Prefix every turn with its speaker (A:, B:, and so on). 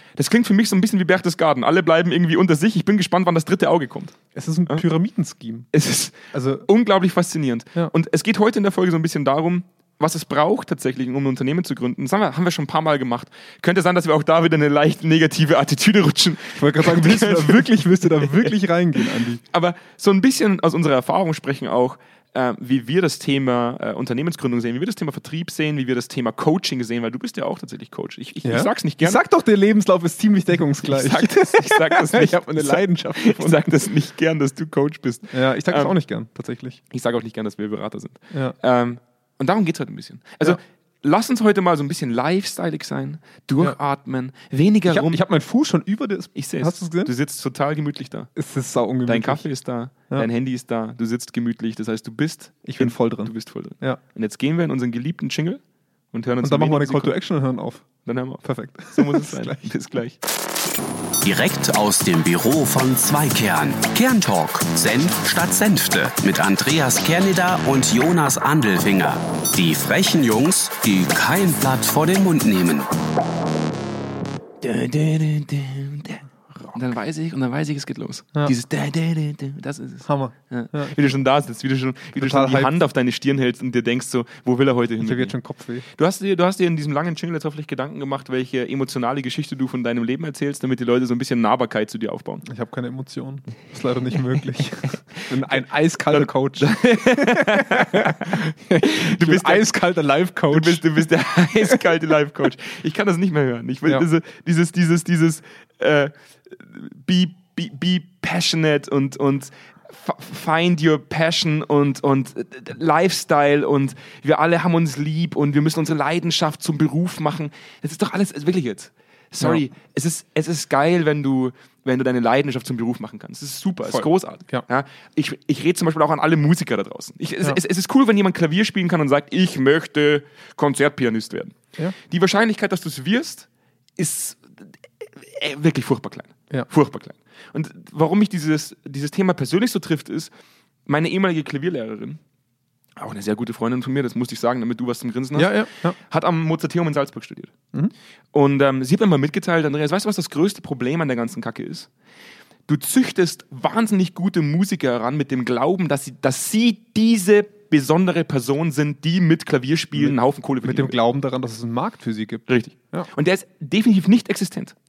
A: Das klingt für mich so ein bisschen wie Berchtesgaden. Alle bleiben irgendwie unter sich. Ich bin gespannt, wann das dritte Auge kommt.
B: Es ist ein
A: Äh?
B: Pyramidenscheme.
A: Es ist
B: Also,
A: unglaublich faszinierend.
B: Ja.
A: Und es geht heute in der Folge so ein bisschen darum, was es braucht tatsächlich, um ein Unternehmen zu gründen. Das haben wir, haben wir schon ein paar Mal gemacht. Könnte sein, dass wir auch da wieder eine leicht negative Attitüde rutschen.
B: ich wollte gerade sagen, willst du da wirklich, willst du da wirklich reingehen, Andi?
A: Aber so ein bisschen aus unserer Erfahrung sprechen auch, äh, wie wir das Thema äh, Unternehmensgründung sehen, wie wir das Thema Vertrieb sehen, wie wir das Thema Coaching sehen, weil du bist ja auch tatsächlich Coach. Ich, ich, ich sag's nicht gerne.
B: Sag doch, der Lebenslauf ist ziemlich deckungsgleich.
A: Ich sag das, ich sag das nicht.
B: Ich hab eine Leidenschaft
A: Ich sag das nicht gern, dass du Coach bist.
B: ja, ich sag das
A: Ähm,
B: auch nicht gern, tatsächlich.
A: Ich sage auch nicht gern, dass wir Berater sind.
B: Ja.
A: Ähm, und darum geht es heute ein bisschen. Also
B: Ja.
A: lass uns heute mal so ein bisschen lifestyleig sein, durchatmen, weniger
B: Ich habe
A: rum.
B: hab meinen Fuß schon über das.
A: Ich seh's.
B: Hast du es gesehen?
A: Du sitzt total gemütlich da.
B: Es ist sau ungemütlich.
A: Dein Kaffee ist da,
B: Ja.
A: dein Handy ist da, du sitzt gemütlich. Das heißt, du bist.
B: Ich bin voll
A: Du
B: drin.
A: bist voll drin.
B: Ja.
A: Und jetzt gehen wir in unseren geliebten Jingle und hören uns
B: Und dann machen
A: in
B: wir eine
A: wenigen
B: Call to
A: Sekunden-
B: Action und hören auf.
A: Dann hören wir auf.
B: Perfekt.
A: So muss es
B: Bis
A: sein.
B: gleich.
A: Bis gleich.
C: Direkt aus dem Büro von Zweikern. Kerntalk. Senf statt Senfte. Mit Andreas Kerneder und Jonas Andelfinger. Die frechen Jungs, die kein Blatt vor den Mund nehmen.
A: Und dann weiß ich, und dann weiß ich, es geht los. Dieses da, da, da, da, das ist es.
B: Hammer.
A: Ja.
B: Ja.
A: Wie du schon da sitzt, wie du schon, wie du
B: Total
A: schon die
B: hyped.
A: Hand auf deine Stirn hältst und dir denkst so, wo will er heute hin?
B: Ich habe jetzt schon Kopfweh.
A: Du hast, dir, du hast dir in diesem langen Jingle jetzt hoffentlich Gedanken gemacht, welche emotionale Geschichte du von deinem Leben erzählst, damit die Leute so ein bisschen Nahbarkeit zu dir aufbauen.
B: Ich habe keine Emotionen. Ist leider nicht möglich. Ich bin ein eiskalter Coach. Du
A: Du bist, der,
B: eiskalter Life-Coach.
A: du, bist, du bist der eiskalte Life-Coach. Ich kann das nicht mehr hören. Ich will
B: Ja.
A: diese, dieses, dieses, dieses äh, be, be, be passionate und, und f- find your passion und, und äh, Lifestyle und wir alle haben uns lieb und wir müssen unsere Leidenschaft zum Beruf machen. Das ist doch alles, also wirklich jetzt. Sorry,
B: Ja.
A: es, ist, es ist geil, wenn du, wenn du deine Leidenschaft zum Beruf machen kannst. Es ist super, es ist
B: Voll.
A: großartig.
B: Ja.
A: ich ich rede zum Beispiel auch an alle Musiker da draußen. Ich, es,
B: Ja.
A: es, es ist cool, wenn jemand Klavier spielen kann und sagt, ich möchte Konzertpianist werden.
B: Ja.
A: Die Wahrscheinlichkeit, dass du es wirst, ist äh, wirklich furchtbar klein.
B: Ja.
A: Furchtbar klein. Und warum mich dieses, dieses Thema persönlich so trifft, ist, meine ehemalige Klavierlehrerin, auch eine sehr gute Freundin von mir, das musste ich sagen, damit du was zum Grinsen hast,
B: Ja, ja, ja. Mhm.
A: hat am Mozarteum in Salzburg studiert. Und ähm, sie hat mir mal mitgeteilt, Andreas, weißt du, was das größte Problem an der ganzen Kacke ist? Du züchtest wahnsinnig gute Musiker heran mit dem Glauben, dass sie, dass sie diese besondere Person sind, die mit Klavierspielen einen Haufen Kohle
B: mit
A: verdienen
B: dem Glauben daran, dass es einen Markt für sie gibt.
A: wird. Richtig.
B: Ja.
A: Und der ist definitiv nicht existent.